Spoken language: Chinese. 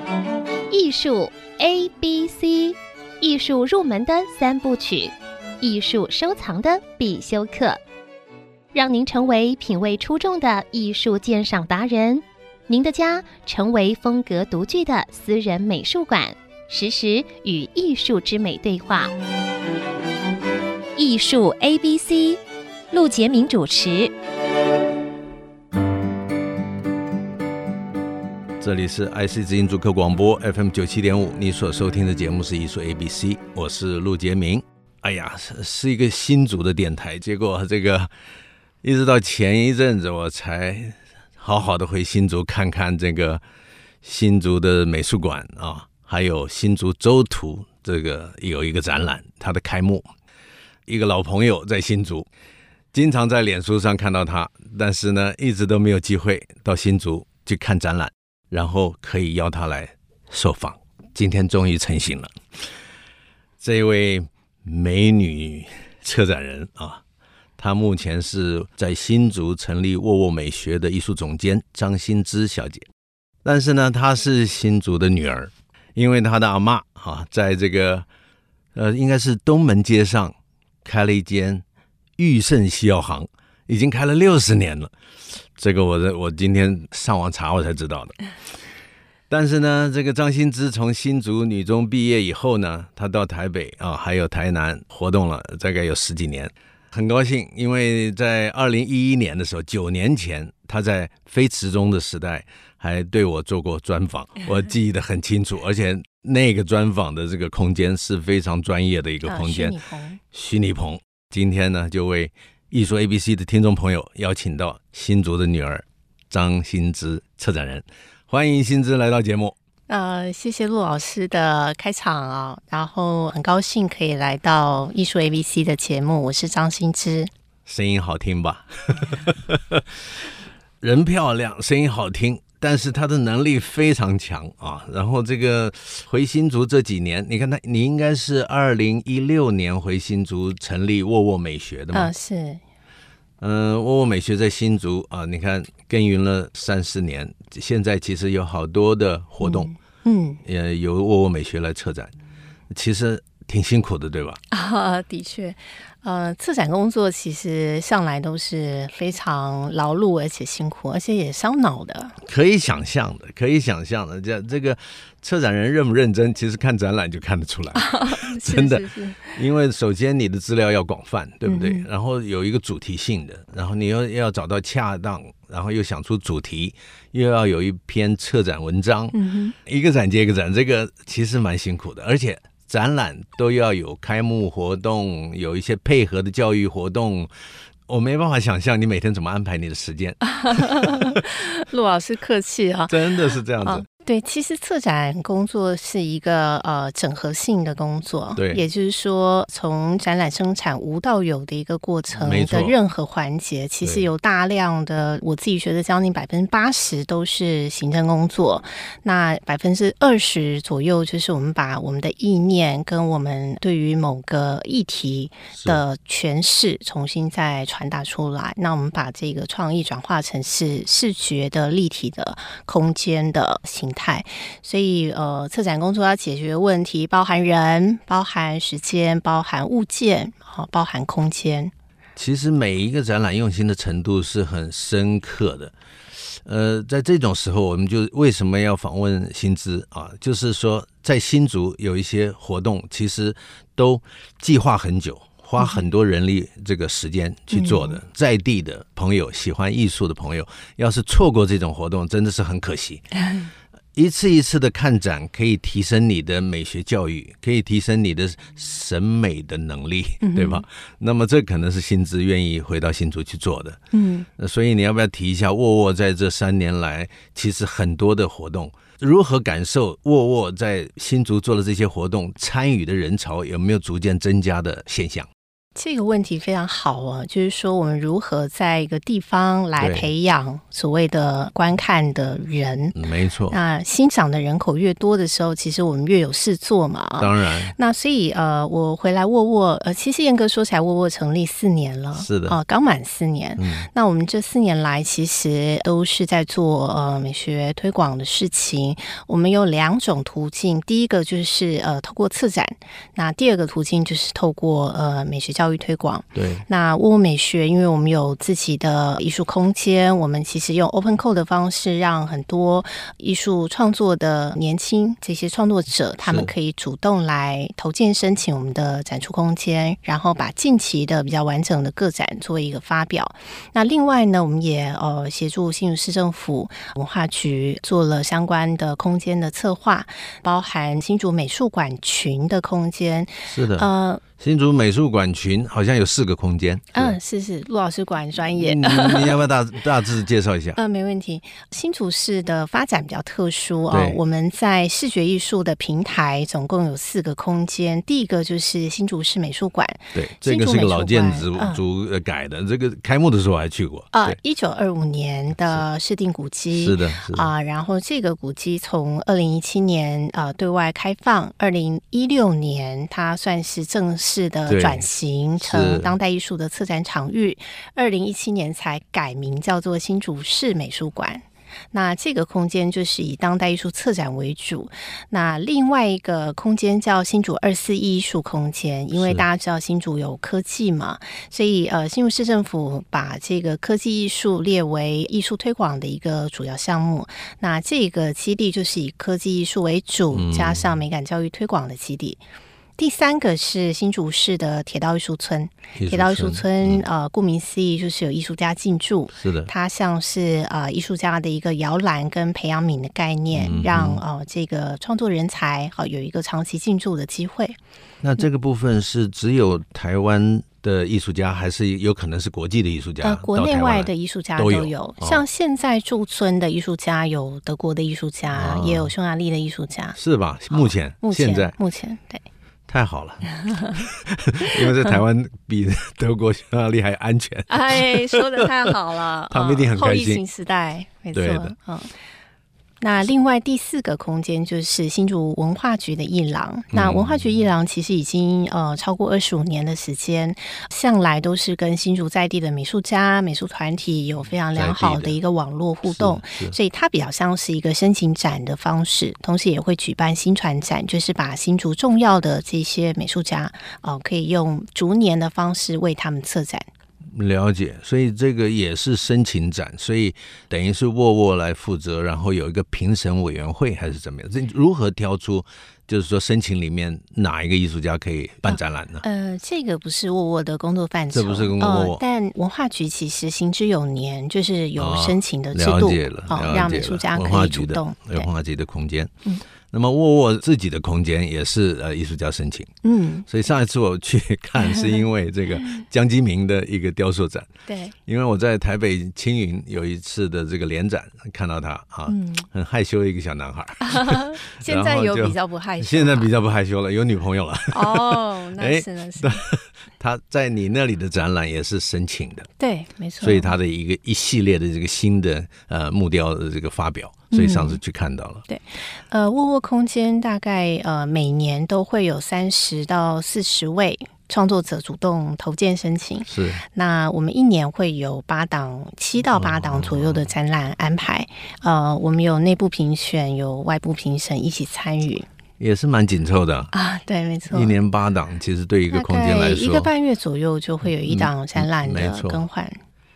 艺术 A B C，艺术入门的三部曲，艺术收藏的必修课，让您成为品味出众的艺术鉴赏达人，您的家成为风格独具的私人美术馆，实时与艺术之美对话。艺术 A B C，陆杰明主持。这里是 IC 之音主客广播 FM 九七点五，你所收听的节目是艺术 ABC，我是陆杰明。哎呀，是是一个新组的电台，结果这个一直到前一阵子我才好好的回新竹看看这个新竹的美术馆啊，还有新竹州图这个有一个展览，它的开幕，一个老朋友在新竹，经常在脸书上看到他，但是呢一直都没有机会到新竹去看展览。然后可以邀他来受访。今天终于成型了，这位美女策展人啊，她目前是在新竹成立沃沃美学的艺术总监张新之小姐，但是呢，她是新竹的女儿，因为她的阿妈啊，在这个呃，应该是东门街上开了一间裕盛西药行，已经开了六十年了。这个我在我今天上网查我才知道的。但是呢，这个张新之从新竹女中毕业以后呢，她到台北啊，还有台南活动了，大概有十几年。很高兴，因为在二零一一年的时候，九年前，她在非池中的时代还对我做过专访，我记得很清楚，而且那个专访的这个空间是非常专业的一个啊空间，徐尼鹏。今天呢，就为艺术 ABC 的听众朋友邀请到新竹的女儿张新之策展人，欢迎新之来到节目。呃，谢谢陆老师的开场啊，然后很高兴可以来到艺术 ABC 的节目，我是张新之。声音好听吧？ 人漂亮，声音好听，但是她的能力非常强啊。然后这个回新竹这几年，你看她，你应该是二零一六年回新竹成立沃沃美学的嘛？嗯、是嗯，沃沃美学在新竹啊，你看耕耘了三四年，现在其实有好多的活动，嗯也由沃沃美学来策展，其实挺辛苦的，对吧？ 啊，的确，呃，策展工作其实向来都是非常劳碌而且辛苦，而且也伤脑的。可以想象的，可以想象的，这这个策展人认不认真，其实看展览就看得出来，真的 是是 是因为首先你的资料要广泛，对不对？然后有一个主题性的，然后你又要找到恰当，然后又想出主题，又要有一篇策展文章，嗯、一个展接一个展，这个其实蛮辛苦的，而且。展览都要有开幕活动，有一些配合的教育活动，我没办法想象你每天怎么安排你的时间，陆老师客气啊。真的是这样啊，子。对，其实策展工作是一个呃整合性的工作，对也就是说从展览生产无到有的一个过程没错的任何环节，其实对有大量的，我自己觉得将近百分之八十都是行政工作，那百分之二十左右就是我们把我们的意念跟我们对于某个议题是的诠释重新再传达出来。那我们把这个创意转化成是视觉的立体的空间的形态。所以，呃，策展工作要解决问题，包含人，包含时间，包含物件，好、包含空间。其实每一个展览用心的程度是很深刻的。呃，在这种时候，我们就为什么要访问新知啊？就是说，在新竹有一些活动，其实都计划很久，花很多人力、这个时间去做的。在地的朋友，喜欢艺术的朋友，要是错过这种活动，真的是很可惜。一次一次的看展，可以提升你的美学教育，可以提升你的审美的能力，对吧？那么这可能是新知愿意回到新竹去做的。嗯，呃所以你要不要提一下沃沃在这三年来其实很多的活动，如何感受沃沃在新竹做的这些活动参与的人潮有没有逐渐增加的现象？这个问题非常好啊，就是说我们如何在一个地方来对培养所谓的观看的人。没错，那欣赏的人口越多的时候，其实我们越有事做嘛。啊当然那所以呃，我回来沃沃呃，其实严格说起来，沃沃成立四年了，是的啊、刚满四年。嗯那我们这四年来，其实都是在做呃美学推广的事情。我们有两种途径，第一个就是呃透过策展，那第二个途径就是透过呃美学教育推广。对，那沃沃美学，因为我们有自己的艺术空间，我们其实用 open call 的方式，让很多艺术创作的年轻这些创作者，他们可以主动来投件申请我们的展出空间，然后把近期的比较完整的个展做一个发表。那另外呢，我们也呃协助新竹市政府文化局做了相关的空间的策划，包含新竹美术馆群的空间，是的。呃，新竹美术馆群好像有四个空间，嗯，是是，陆老师果然专业。是吧，你你要不要大大致介绍一 下？呃，没问题。新竹市的发展比较特殊啊、对我们在视觉艺术的平台总共有四个空间，第一个就是新竹市美术馆，对，这新个竹是个美术老建馆筑嗯筑呃改的，这个开幕的时候我还去过，啊对，，一九二五年的市定古迹，是的，是的，啊、然后这个古迹从二零一七年啊对外开放，二零一六年它算是正式的对转型是成当代艺术的策展场域，二零一七年才改名叫做新竹市美术馆。那这个空间就是以当代艺术策展为主，那另外一个空间叫新竹二四一艺术空间，因为是大家知道新竹有科技嘛，所以呃，新竹市政府把这个科技艺术列为艺术推广的一个主要项目。那这个基地就是以科技艺术为主，嗯加上美感教育推广的基地。第三个是新竹市的铁道艺术村，铁道艺术村、嗯呃，顾名思义就是有艺术家进驻，是的，它像是呃艺术家的一个摇篮跟培养皿的概念，嗯哼让呃这个创作人才好、有一个长期进驻的机会。那嗯这个部分是只有台湾的艺术家，还是有可能是国际的艺术家？呃，国啊内外的到台湾来艺术家都都有有，哦像现在驻村的艺术家有德国的艺术家，啊也有匈牙利的艺术家。是吧？目前哦目前现在目前对太好 了，因为在台湾比德国、匈牙利还安全。，哎，说的太好了 他们一定很嗯后开疫心情时代，没错对的，嗯。那另外第四个空间就是新竹文化局的艺廊。嗯那文化局艺廊其实已经呃超过二十五年的时间，向来都是跟新竹在地的美术家、美术团体有非常良在好地的的一个网络互动，是所以它比较像是一个申请展的方式，同时也会举办新传展，就是把新竹重要的这些美术家，呃，可以用逐年的方式为他们策展。了解，所以这个也是申请展，所以等于是沃沃来负责，然后有一个评审委员会还是怎么样？这如何挑出，就是说申请里面哪一个艺术家可以办展览呢？呃，这个不是沃沃的工作范畴，这不是工作沃沃呃但文化局其实行之有年，就是有申请的制啊了度，解了，哦了解让了美术家文化可以局主的动。有对文，化局的空间。嗯那么沃沃自己的空间也是呃艺术家申请，嗯，所以上一次我 去看是因为这个江基明的一个雕塑展，对，因为我在台北青云有一次的这个联展看到他啊，嗯，很害羞的一个小男孩， 现在有就比较 不害羞啊，现在比较不害羞了，有女朋友了。 哦，哎那是那是，他在你那里的展览也是申请的， 对，没错，所以他的一个一系列的这个新的呃木雕的这个发表，所以嗯上次去看到了。呃，沃沃空间大概呃每年都会有三十到四十位创作者主动投件申请，是那我们一年会有八档，七到八哦档左右的展览安排。呃，我们有内部评选，有外部评审一起参与也是蛮紧凑的，啊。对，没错，一年八档，其实对一一个空间来一个说，半月左右就会有一档展览嗯没的错更换。